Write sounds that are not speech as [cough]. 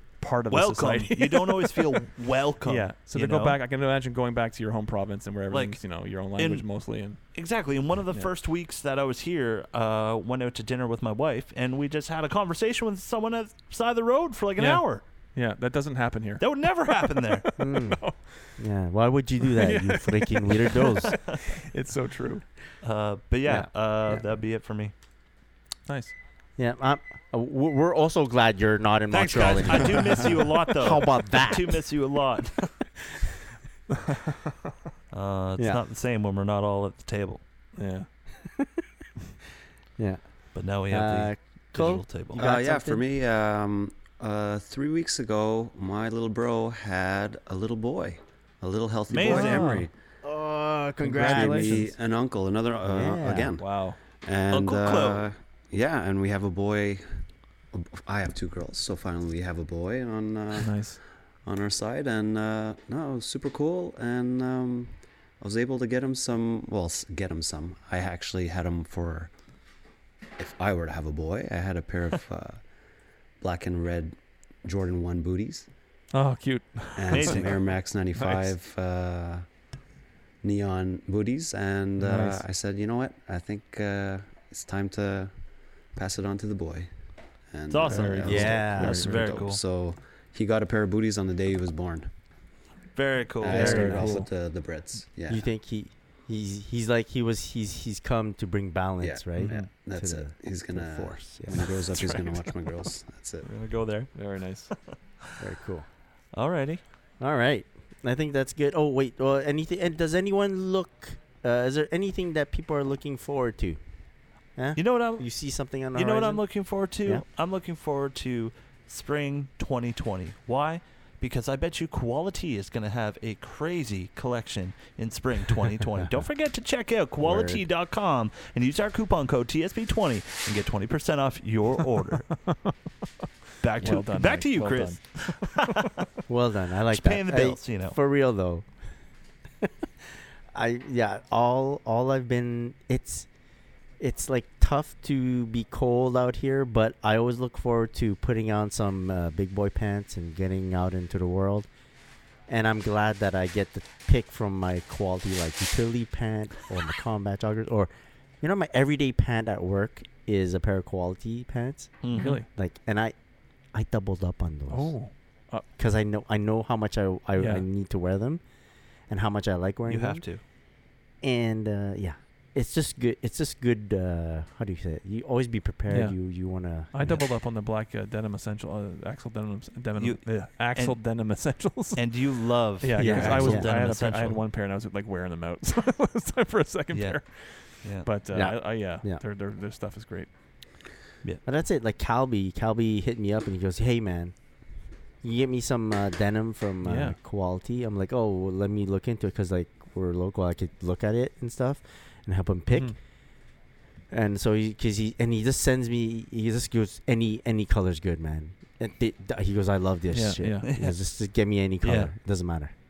part of the Welcome. society. you don't always feel welcome. [laughs] Yeah, so you to go know? back, I can imagine going back to your home province and where Like, everything's you know your own language mostly, and Exactly. And one of the Yeah. first weeks that I was here, uh, went out to dinner with my wife, and we just had a conversation with someone at the side of the road for like an Yeah. hour. yeah, that doesn't happen here. That would never happen [laughs] there. Mm. Yeah. Why would you do that, you freaking weirdos? it's so true. Uh, but yeah, Uh, Yeah. that'd be it for me. Nice. Yeah. I'm, uh, we're we're also glad you're not in Montreal I do anymore. miss you a lot, though. [laughs] How about I that? do miss you a lot. [laughs] uh, it's Yeah. not the same when we're not all at the table, Yeah. Yeah. but now we have Uh, the Cole, digital you table. got Uh, yeah, for something? me, um, uh, three weeks ago, my little bro had a little boy, a little healthy boy, Amazing. Emery. Oh, Actually, An uncle, another uh, Yeah. again, Wow. and Uncle Chloe. uh, yeah, and we have a boy. I have two girls, so finally we have a boy on uh, Nice. on our side, and uh, no, it was super cool. And um, I was able to get him some. Well, s- get him some. I actually had him for. If I were to have a boy, I had a pair [laughs] of uh, black and red Jordan One booties Oh, cute. and Amazing. some Air Max 95 uh, neon booties. And uh, Nice. I said, you know what? I think uh, it's time to pass it on to the boy. And It's awesome. uh, Very it cool. was Yeah. dope. It was Very, very dope. cool. So he got a pair of booties on the day he was born. Very cool. I Very started nice. off with the, the Brits. Yeah. You think he, he's he's like he was he's he's come to bring balance, right? yeah. That's the- it. He's to going the to, force. when Yeah. he grows up, he's [laughs] going to watch my girls. That's it. We're gonna go there. Very nice. Very cool. [laughs] Alrighty. All right. I think that's good. Oh wait, well, anything? And does anyone look? Uh, is there anything that people are looking forward to? You know what I'm. You see something on the You know what I'm horizon? looking forward to? Yeah. I'm looking forward to spring 2020. Why? Because I bet you Quality is going to have a crazy collection in spring [laughs] 2020. Don't forget to check out quality.com and use our coupon code TSP20 and get 20% off [laughs] your order. back to Well done, back Mike. to you, Well Chris. done. Well done. I like Just that. paying the I- bills, you know. For real though. [laughs] I yeah, all all I've been it's it's like tough to be cold out here, but I always look forward to putting on some uh, big boy pants and getting out into the world. And I'm glad that I get the pick from my quality like utility pant or my combat joggers or you know my everyday pant at work is a pair of quality pants. Mhm. Really? Like and I I doubled up on those Oh. because I know I know how much I I, Yeah. I need to wear them, and how much I like wearing You them. have to. And uh, yeah, it's just good. It's just good. Uh, how do you say it? You always be prepared. Yeah. You you wanna. I doubled up on the black uh, denim essential, uh, Axel denim, denim, You- uh, Axel denim [laughs] essentials. And you love [laughs] yeah, Yeah, because I was Axel I, denim had a pair, I had essential. one pair and I was like wearing them out. [laughs] so it was time for a second Yeah. pair. Yeah. But uh, Yeah. I, I, yeah, Yeah. Their, their their stuff is great. But that's it. Like Calby, Calby hit me up and he goes, "Hey man, you get me some uh, denim from uh, Yeah. Quality." I'm like, "Oh, well, let me look into it because like we're local, I could look at it and stuff, and help him pick." Mm. Mm-hmm. And so he, cause he, and he just sends me, he just goes, any, any color's good, man. And they, th- he goes, I love this Yeah, shit. [laughs] yeah. He goes, just, just get me any Yeah. color. It doesn't matter.